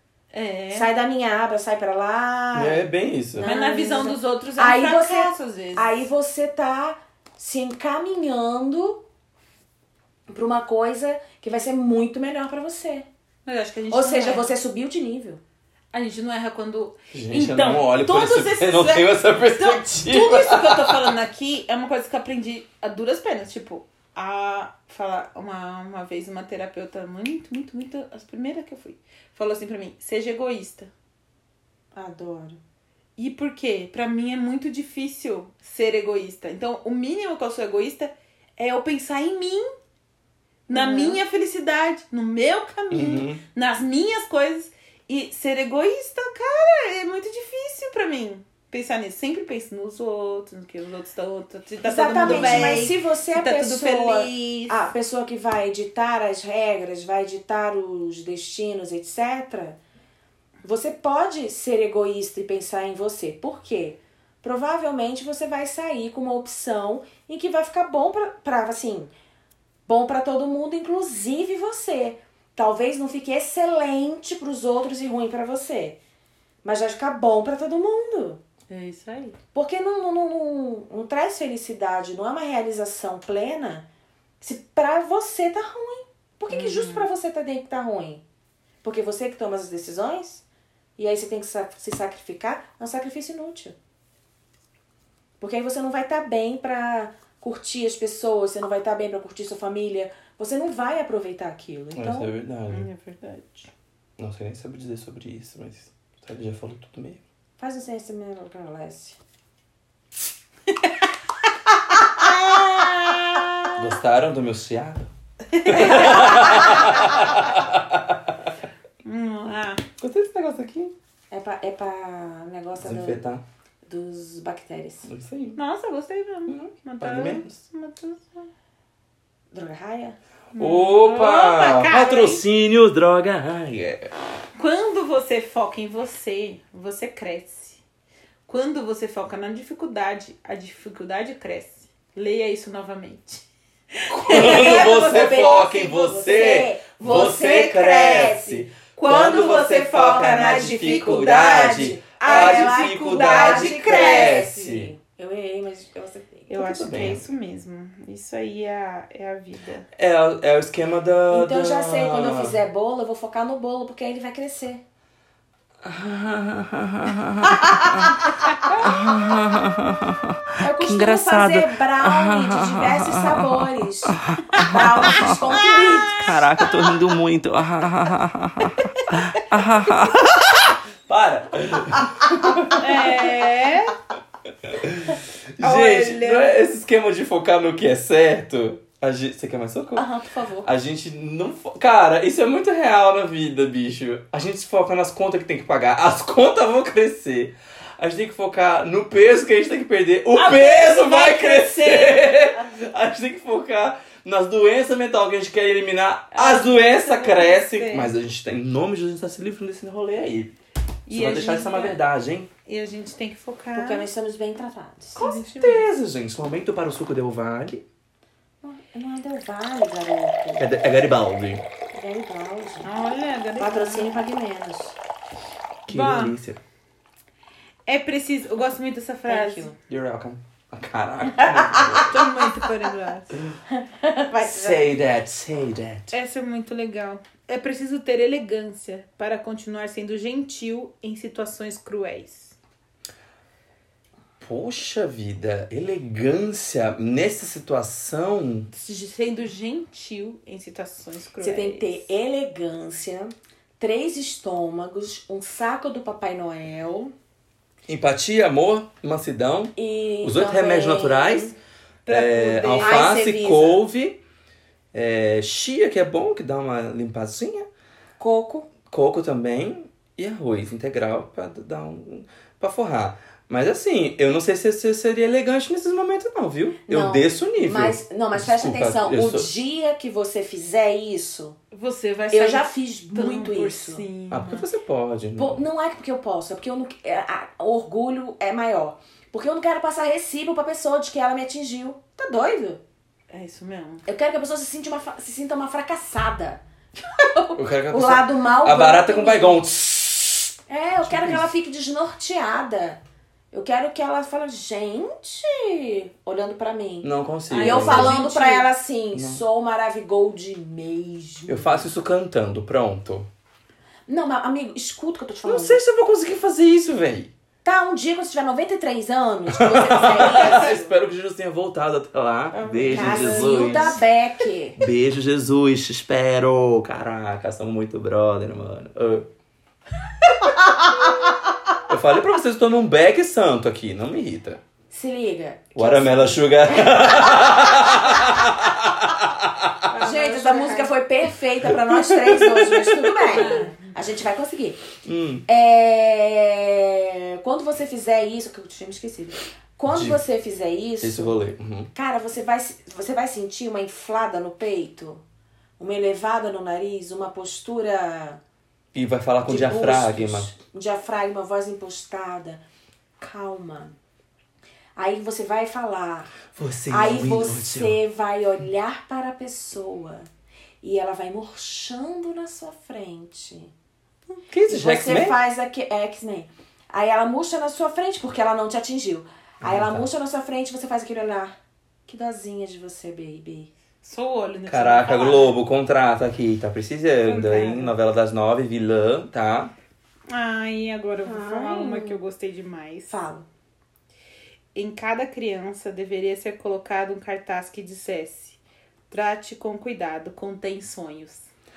É. sai da minha aba, sai pra lá. É bem isso. Ah, Não. Mas na visão dos outros é um Aí você- fracasso, às vezes. Aí você tá se encaminhando pra uma coisa que vai ser muito melhor pra você. Mas acho que a gente Ou não é. seja, erra. você subiu de nível. A gente não erra quando... Gente, Então, eu não olho por todos isso. Eu esses não le- tenho essa Então, perspectiva. tudo isso que eu tô falando aqui é uma coisa que eu aprendi a duras penas. Tipo, a falar uma, uma vez uma terapeuta muito, muito, muito. As primeiras que eu fui. Falou assim pra mim: seja egoísta. Adoro. E por quê? Pra mim é muito difícil ser egoísta. Então, o mínimo que eu sou egoísta é eu pensar em mim. Na Uhum. minha felicidade, no meu caminho, Uhum. nas minhas coisas. E ser egoísta, cara, é muito difícil pra mim pensar nisso. Sempre penso nos outros, no que os outros estão. Tá todo mundo Exatamente, bem, mas se você é se a tá tudo pessoa Ah. feliz. a pessoa que vai ditar as regras, vai ditar os destinos, etc. Você pode ser egoísta e pensar em você. Por quê? Provavelmente você vai sair com uma opção em que vai ficar bom pra, pra assim, bom pra todo mundo, inclusive você. Talvez não fique excelente pros outros e ruim pra você, mas vai ficar bom pra todo mundo. É isso aí. Porque não, não, não, não, não traz felicidade, não é uma realização plena se pra você tá ruim. Por que, que justo pra você tá, tem que tá ruim? Porque você que toma as decisões e aí você tem que sa- se sacrificar, é um sacrifício inútil. Porque aí você não vai estar tá bem pra curtir as pessoas, você não vai estar tá bem pra curtir sua família, você não vai aproveitar aquilo. Essa é Então, verdade. É verdade. Não sei nem saber dizer sobre isso, mas ele já falou tudo mesmo. faz um senso melhor pra Alessia. Ah. Gostaram do meu chiado? Hum, ah, Gostei desse negócio aqui. É pra, é pra negócio do, Desinfetar. dos bactérias. É isso aí. nossa, gostei mesmo. Uhum. Então, Matar- Pague menos. matar- Droga raia? Opa! Opa, cara, Patrocínio Droga É. Raia. Quando você foca em você, você cresce. Quando você foca na dificuldade, a dificuldade cresce. Leia isso novamente. Quando você Você foca em pensa em você, assim você, você você cresce. Quando você foca na dificuldade, a dificuldade cresce. Eu errei, mas eu acertei. Eu Tá acho tudo que bem. é isso mesmo. Isso aí é a, é a vida. É, é o esquema da. Então eu já da- sei, quando eu fizer bolo, eu vou focar no bolo, porque aí ele vai crescer. Eu costumo engraçado. fazer brownie de diversos sabores. brownie desconstruído. Caraca, tô rindo muito. Para! É. Gente, Olha. não é esse esquema de focar no que é certo. A gente... Você quer mais socorro? Aham, por favor. A gente não. fo- Cara, isso é muito real na vida, bicho. A gente se foca nas contas que tem que pagar. As contas vão crescer. A gente tem que focar no peso que a gente tem que perder. O A peso peso vai vai crescer! a gente tem que focar nas doenças mentais que a gente quer eliminar. Ah, As doenças crescem. crescem. Mas a gente tem. Em nome de Jesus, a gente tá se livrando desse rolê aí. Você E vai a deixar gente- isso uma verdade, hein? E a gente tem que focar. Porque nós somos bem tratados. Com certeza. Beleza, gente. Momento para o suco Del Valle. Não é Del Vale, garoto. É, de- é Garibaldi. É Garibaldi. Olha, é galera. Patrocínio Pague Menos. Que Bah. delícia. É preciso. Eu gosto muito dessa Thank frase. you. You're welcome. Ah, Caraca. Tô muito paraguaço. Vai, say that, say that. Essa é muito legal. É preciso ter elegância para continuar sendo gentil em situações cruéis. Poxa vida, elegância nessa situação. Sendo gentil em situações cruéis. Você tem que ter elegância, três estômagos, um saco do Papai Noel Empatia, amor, mansidão, e. os oito também- remédios naturais, Pra é, poder- Ai, alface, cerisa. couve, é, chia, que é bom, que dá uma limpadinha, Coco, coco também, e arroz integral pra dar um. pra forrar. Mas assim, eu não sei se você seria elegante nesses momentos, não, viu? eu Não, desço o nível. Mas, não, mas fecha Desculpa, atenção. eu O sou- dia que você fizer isso, Você vai sair eu já fiz tão muito um por isso. cima. Ah, porque você pode. né? Pô, não é porque eu posso, é porque eu não, é, a- o orgulho é maior. Porque eu não quero passar recibo pra pessoa de que ela me atingiu. Tá doido? É isso mesmo. Eu quero que a pessoa se sinta uma, fa- se sinta uma fracassada. Eu quero que a O pessoa- lado mal. A barata brota com em mim. baigão. É, eu quero que ela fique desnorteada. Eu quero que ela fale, gente, olhando pra mim. Não consigo. E eu Mas a falando gente- pra ela assim, Não. sou Maravigold mesmo. Eu faço isso cantando, pronto. Não, mas amigo, escuta o que eu tô te falando. Não sei se eu vou conseguir fazer isso, véi. Tá, um dia quando você tiver 93 anos, que você fizer isso. Espero que Jesus tenha voltado até Ah, lá. Beijo, Jesus. Cacilda Beck. Beijo, Jesus. Te espero. Caraca, são muito brother, mano. Ah. Eu falei pra vocês, eu tô num beck santo aqui. Não me irrita. Se liga. Watermelon assim. Sugar. Gente, essa música foi perfeita pra nós três hoje, mas tudo bem. A gente vai conseguir. Hum. É... Quando você fizer isso, que eu tinha me esquecido. Quando De- você fizer isso, Esse rolê. Uhum. cara, você vai, se- você vai sentir uma inflada no peito, uma elevada no nariz, uma postura E vai falar Ah, com de diafragma. bustos, um diafragma, voz impostada. Calma. Aí você vai falar. Você Aí é um inútil. você vai olhar para a pessoa e ela vai murchando na sua frente. Que E isso, é Jack você Man? faz a que- é, X-Men. Aí ela murcha na sua frente porque ela não te atingiu. Aí Ah, ela tá. murcha na sua frente e você faz aquele olhar. Que dozinha de você, baby. Só o olho, né? Caraca, Você não Globo, contrata aqui, tá precisando, Contrata. hein? Novela das nove, vilã, tá? fala. Ai, agora eu vou falar Ai. uma que eu gostei demais. Fala. Em cada criança deveria ser colocado um cartaz que dissesse: Trate com cuidado, contém sonhos.